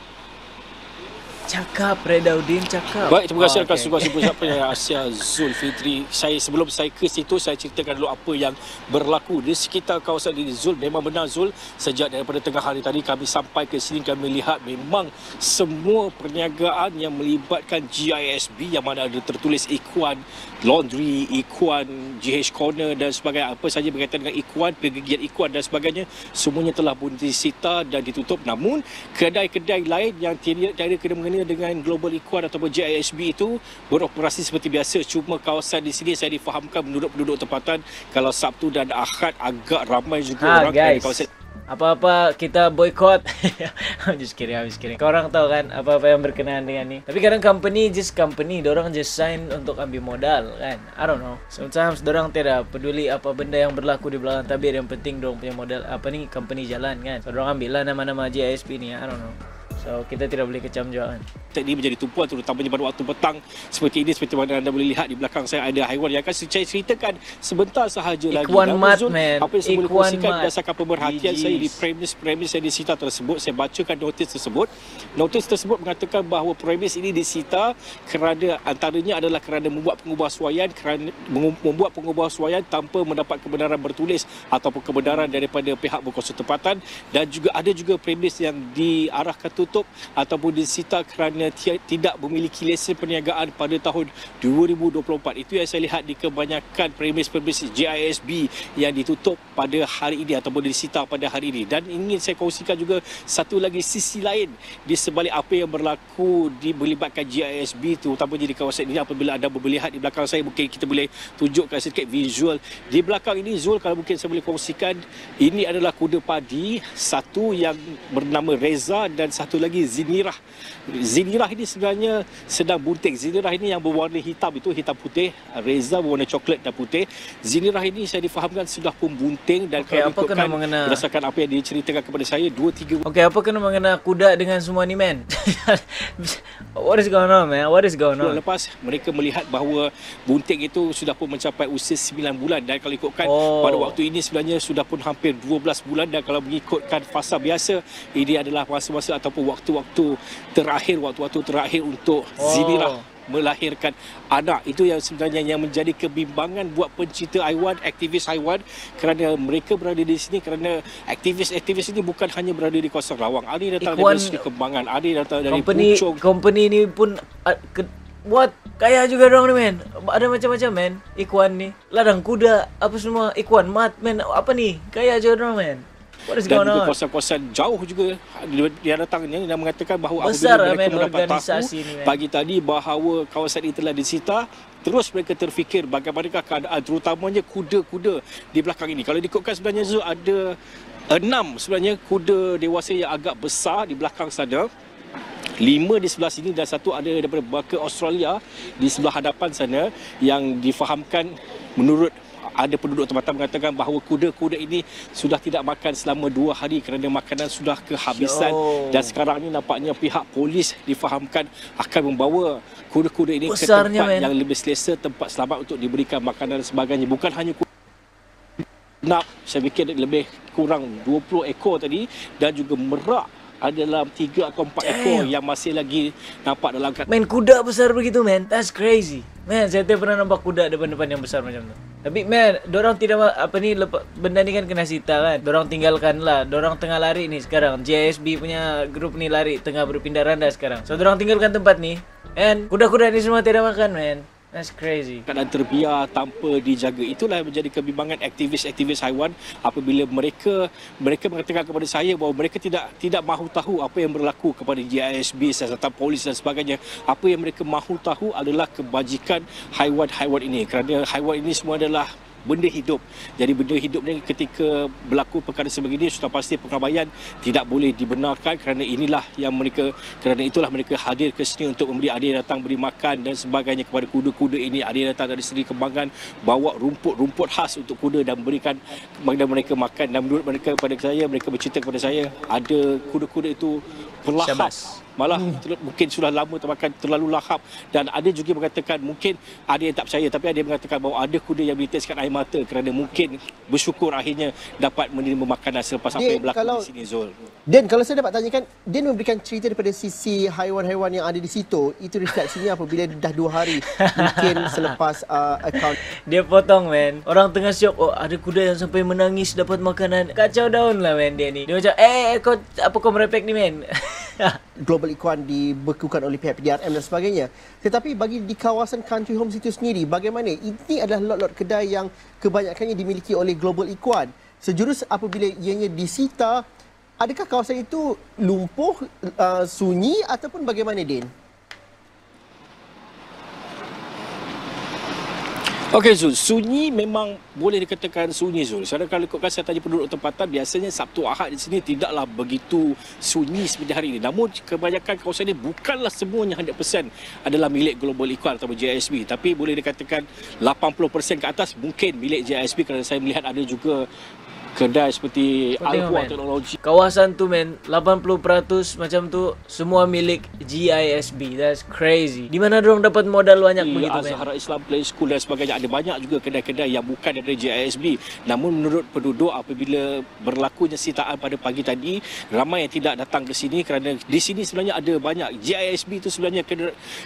Cakap Redaudin cakap Baik, terima kasih okay. okay. Sugah Siapa Penyayang Asia Zulfitri. Saya sebelum saya ke situ saya ceritakan dulu apa yang berlaku di sekitar kawasan ini Zul. Memang benar Zul, sejak daripada tengah hari tadi kami sampai ke sini kami lihat memang semua perniagaan yang melibatkan GISB yang mana ada tertulis Ikuan Laundry, Ikuan GH Corner dan sebagainya apa saja berkaitan dengan Ikuan, pergigian Ikuan dan sebagainya semuanya telah pun disita dan ditutup. Namun kedai-kedai lain yang tiada tiada kena mengena dengan Global Ikuan ataupun GISB itu beroperasi seperti biasa. Cuma kawasan di sini saya difahamkan menurut penduduk tempatan kalau Sabtu dan Ahad agak ramai juga Ha orang guys. kawasan Apa-apa kita boycott I'm just kidding, I'm just kidding. Korang tahu kan apa-apa yang berkenaan dengan ni. Tapi kadang company just company Diorang just sign untuk ambil modal kan. I don't know. Sometimes diorang tidak peduli apa benda yang berlaku di belakang tabir. Yang penting diorang punya modal Apa ni company jalan kan. So diorang ambil lah nama-nama GISP ni I don't know So kita tidak boleh kecam juga kan ini menjadi tumpuan terutamanya pada waktu petang seperti ini seperti mana anda boleh lihat di belakang saya ada haiwan yang akan saya ceritakan sebentar sahaja lagi. Ikuan mat, Zul, man. Apa yang saya boleh Ikuan kongsikan mat. berdasarkan pemerhatian saya di premis-premis yang disita tersebut saya bacakan notis tersebut. Notis tersebut mengatakan bahawa premis ini disita kerana antaranya adalah kerana membuat pengubahsuaian kerana membuat pengubahsuaian tanpa mendapat kebenaran bertulis ataupun kebenaran daripada pihak berkuasa tempatan dan juga ada juga premis yang diarahkan tu ditutup ataupun disita kerana tidak memiliki lesen perniagaan pada tahun 2024. Itu yang saya lihat di kebanyakan premis-premis JISB yang ditutup pada hari ini ataupun disita pada hari ini. Dan ingin saya kongsikan juga satu lagi sisi lain di sebalik apa yang berlaku di melibatkan JISB terutamanya di kawasan ini apabila anda melihat di belakang saya mungkin kita boleh tunjukkan sedikit visual di belakang ini Zul kalau mungkin saya boleh kongsikan ini adalah kuda padi satu yang bernama Reza dan satu lagi Zinirah. Zinirah ini sebenarnya sedang bunting. Zinirah ini yang berwarna hitam itu hitam putih. Reza berwarna coklat dan putih. Zinirah ini saya difahamkan sudah pun bunting dan okay, kalau apa kena mengena... berdasarkan apa yang diceritakan kepada saya dua tiga Okey apa kena mengena kuda dengan semua ni man? What is going on man? What is going on? Lepas mereka melihat bahawa bunting itu sudah pun mencapai usia 9 bulan. Dan kalau ikutkan Oh. pada waktu ini sebenarnya sudah pun hampir 12 bulan. Dan kalau mengikutkan fasa biasa ini adalah masa-masa ataupun waktu-waktu terakhir waktu-waktu terakhir untuk Oh. Zinirah melahirkan anak. Itu yang sebenarnya yang menjadi kebimbangan buat pencinta haiwan aktivis haiwan. Kerana mereka berada di sini kerana aktivis-aktivis ini bukan hanya berada di kawasan Rawang ada datang Ikhwan- dari Seri Kembangan ada datang dari company Puchong company ni pun uh, ke, what kaya juga orang ni man ada macam-macam man Ikwan ni. Ladang kuda apa semua Ikwan mat man apa ni? Kaya juga orang man what is dan going juga kawasan-kawasan jauh juga. Dia, dia datangnya dan mengatakan bahawa Besar apabila mereka men, mendapat tahu ni, men. pagi tadi bahawa kawasan ini telah disita terus mereka terfikir bagaimanakah keadaan terutamanya kuda-kuda di belakang ini. Kalau diikutkan sebenarnya Zul ada enam sebenarnya kuda dewasa yang agak besar di belakang sana. Lima di sebelah sini dan satu ada daripada baka Australia di sebelah hadapan sana yang difahamkan menurut ada penduduk tempatan mengatakan bahawa kuda-kuda ini sudah tidak makan selama dua hari kerana makanan sudah kehabisan. Yo. dan sekarang ini nampaknya pihak polis difahamkan akan membawa kuda-kuda ini Besarnya, ke tempat man. yang lebih selesa tempat selamat untuk diberikan makanan dan sebagainya. Bukan hanya kuda nak saya fikir lebih kurang 20 ekor tadi dan juga merak ada dalam 3 atau 4 ekor yang masih lagi nampak dalam kat- Man kuda besar begitu man That's crazy. Man saya tak pernah nampak kuda depan-depan yang besar macam tu Tapi man Diorang tidak Apa ni lepa, Benda ni kan kena sita kan. Diorang tinggalkan lah. Diorang tengah lari ni sekarang. JSB punya grup ni lari Tengah berpindah randa sekarang. So diorang tinggalkan tempat ni. And kuda-kuda ni semua tidak makan man That's crazy. Keadaan terbiar tanpa dijaga. Itulah yang menjadi kebimbangan aktivis-aktivis haiwan apabila mereka mereka mengatakan kepada saya bahawa mereka tidak tidak mahu tahu apa yang berlaku kepada GISB siasatan polis dan sebagainya. Apa yang mereka mahu tahu adalah kebajikan haiwan-haiwan ini. Kerana haiwan ini semua adalah benda hidup. Jadi benda hidup ni ketika berlaku perkara sebegini sudah pasti pengabaian tidak boleh dibenarkan kerana inilah yang mereka kerana itulah mereka hadir ke sini untuk memberi yang datang beri makan dan sebagainya kepada kuda-kuda ini yang datang dari Seri Kembangan bawa rumput-rumput khas untuk kuda dan berikan kepada mereka makan dan menurut mereka kepada saya mereka bercerita kepada saya ada kuda-kuda itu berlahap Syabas. malah ter- mungkin sudah lama termakan terlalu lahap dan ada juga yang mengatakan mungkin ada yang tak percaya tapi ada yang mengatakan bahawa ada kuda yang meniteskan air mata kerana mungkin bersyukur akhirnya dapat menerima makanan selepas apa yang berlaku kalau- di sini Zul. Dan kalau saya dapat tanyakan, dia memberikan cerita daripada sisi haiwan-haiwan yang ada di situ. Itu refleksinya apabila dah dua hari mungkin selepas uh, account Dia potong man Orang tengah syok Oh ada kuda yang sampai menangis Dapat makanan Kacau daun lah man dia ni Dia macam Eh kau Apa kau merepek ni man global ikuan dibekukan oleh pihak PDRM dan sebagainya. Tetapi bagi di kawasan country homes itu sendiri, bagaimana? Ini adalah lot-lot kedai yang kebanyakannya dimiliki oleh global ikuan. Sejurus apabila ianya disita, adakah kawasan itu lumpuh, uh, sunyi ataupun bagaimana, Din? Okey Zul, sunyi memang boleh dikatakan sunyi Zul. Sedangkan kalau ikutkan saya tanya penduduk tempatan, biasanya Sabtu Ahad di sini tidaklah begitu sunyi seperti hari ini. Namun kebanyakan kawasan ini bukanlah semuanya 100% adalah milik Global Equal atau JSB. Tapi boleh dikatakan 80% ke atas mungkin milik JSB kerana saya melihat ada juga kedai seperti Kau Alpha. Teknologi. Kawasan tu man 80% macam tu Semua milik GISB That's crazy. Di mana dorang dapat modal banyak di begitu man? Azhara Islam Play School dan sebagainya. Ada banyak juga kedai-kedai yang bukan dari JISB namun menurut penduduk apabila berlakunya sitaan pada pagi tadi ramai yang tidak datang ke sini kerana di sini sebenarnya ada banyak. JISB itu sebenarnya kena